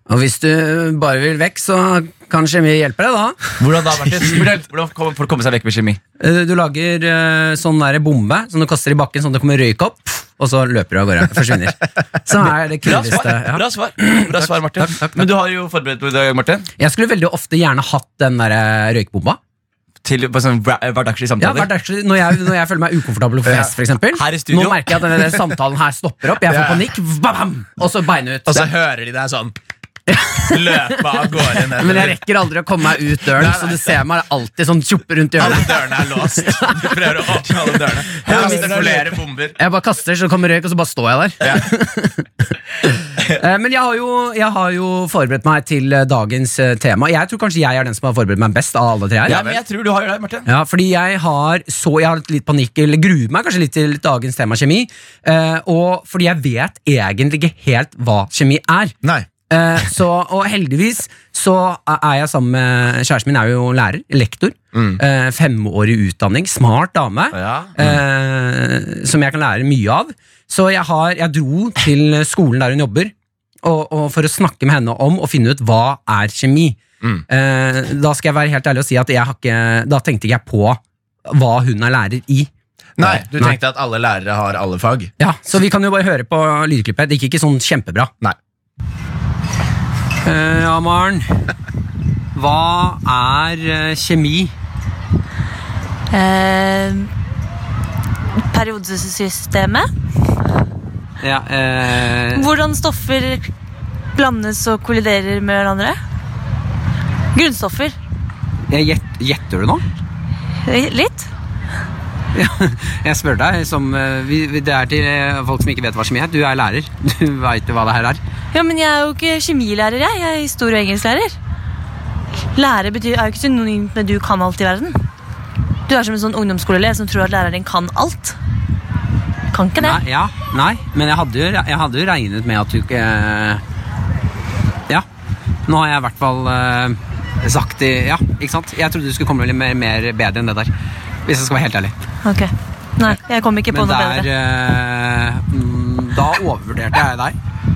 Og hvis du bare vil vekk, så kan kjemi hjelpe deg, da. Hvordan da, Martin? Hvordan- Hvordan kommer folk komme seg vekk med kjemi? Eh, Du lager eh, sånn der bombe som du kaster i bakken, sånn det kommer røyk opp, og så løper du av gårde. Forsvinner. Så er det Bra kuleste. svar, Ja. bra svar, bra svar Martin. Men du har jo forberedt deg i dag, Martin, Jeg skulle veldig ofte gjerne hatt den der eh, røykbomba. til på sånn hver- hverdagslige Ja, samtaler. hvert dagslig- når, jeg, når jeg føler meg ukomfortabel på fest, for eksempel Her i studio. Nå merker jeg at denne der samtalen her stopper opp. Jeg får panikk, bam, og så bein ut. Og så hører de deg sånn løpe av gårde ned. Men jeg rekker aldri å komme meg ut døren, så du ser meg alltid sånn tjopp rundt hjørnet. Alle dørene er låst. Du prøver å åpne alle dørene. Jeg kaster flere bomber. Jeg bare kaster, så kommer røyk, og så bare står jeg der. Eh, Men jeg har, jo, jeg har jo forberedt meg til eh, dagens eh, tema. Jeg tror kanskje jeg er den som har forberedt meg best av alle tre her. Ja, men jeg tror du har jo det, Martin. Ja, fordi jeg har så jeg har litt panikk, eller gruer meg kanskje litt til dagens tema kjemi. eh, og fordi jeg vet egentlig ikke helt hva kjemi er. Nei. Eh, så, og heldigvis så er jeg sammen med Kjæresten min er jo lærer, lektor. Eh, femårig utdanning. Smart dame. Mm. Ja. Mm. Eh, som jeg kan lære mye av. Så jeg, har, jeg dro til skolen der hun jobber, og, og for å snakke med henne om og finne ut hva er kjemi. Mm. Eh, da skal jeg være helt ærlig og si at jeg har ikke, da tenkte ikke jeg på hva hun er lærer i. Nei, Du Nei. tenkte at alle lærere har alle fag? Ja, Så vi kan jo bare høre på lydklippet. Det gikk ikke sånn kjempebra. Nei. Eh, ja, Maren. hva er eh, kjemi? Eh, periodesystemet. Ja, eh, Hvordan stoffer blandes og kolliderer med hverandre. Grunnstoffer. jeg gjett- Gjetter du nå? Litt. Jeg spør deg som eh, vi, vi- Det er til eh, folk som ikke vet hva kjemi er. Du er lærer. Du veit jo hva det her er. Ja, men jeg er jo ikke kjemilærer, jeg. Jeg er historie- og engelsklærer. Lære betyr, er jo ikke synonymt med du kan alt i verden. Du er som en sånn ungdomsskoleelev som tror at læreren din kan alt. Kan ikke det. Nei, ja, nei men jeg hadde, jo, re- jeg hadde jo regnet med at du ikke eh, Ja. Nå har jeg i hvert fall eh, sagt det Ja, ikke sant? Jeg trodde du skulle komme litt mer, mer bedre enn det der. Hvis jeg skal være helt ærlig. Ok. Nei, jeg kom ikke på Men noe det bedre. er eh, mm, Da overvurderte jeg deg.